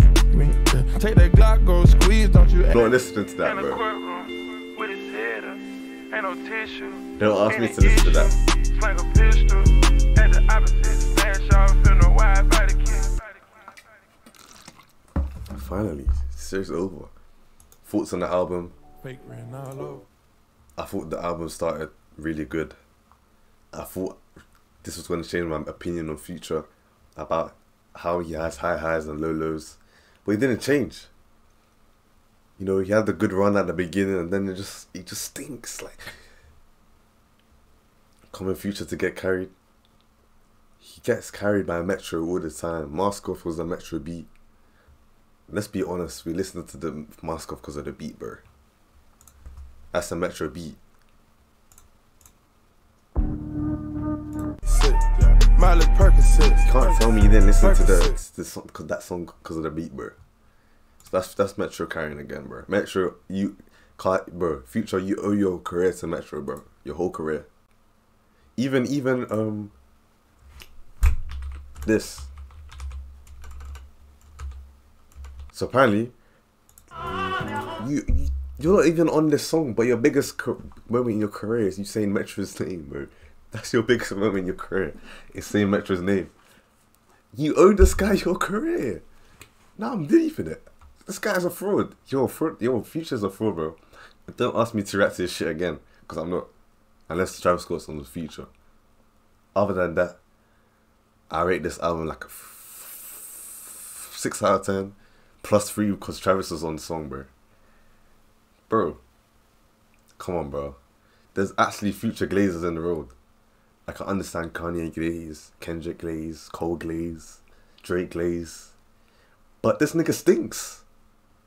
Uh, take that Glock, go squeeze, don't you? Don't listening to that, bro. courtroom with his head up. Ain't no tissue. Don't ask me to listen to that. Slang a pistol at the opposite. Smash off in a wide body kit. Finally, series over. Thoughts on the album? Fake ran all over. I thought the album started really good. I thought this was going to change my opinion on Future about how he has high highs and low lows, but it didn't change. You know, he had the good run at the beginning, and then it just it just stinks. Like common Future to get carried. He gets carried by Metro all the time. Mask Off was the Metro beat. Let's be honest, we listened to the Mask Off because of the beat, bro. That's a Metro beat. Yeah. Miley Percocet. You can't tell me you didn't listen to the, the song, cause that song because of the beat, bro. So that's that's Metro carrying again, bro. Metro, you bro. Future, you owe your career to Metro, bro. Your whole career. Even even um this. So apparently, you, you you're not even on this song, but your biggest moment in your career is you saying Metro's name, bro. That's your biggest moment in your career. Is saying Metro's name. You owe this guy your career. Now I'm deep in it. This guy's a fraud. Yo, fraud. Yo, Future's a fraud, bro. Don't ask me to react to this shit again, because I'm not. Unless Travis Scott's on the Future. Other than that, I rate this album like a f- six out of ten, plus three because Travis was on the song, bro. Bro, come on, bro. There's actually future Glazers in the road. I can understand Kanye Glaze, Kendrick Glaze, Cole Glaze, Drake Glaze, but this nigga stinks.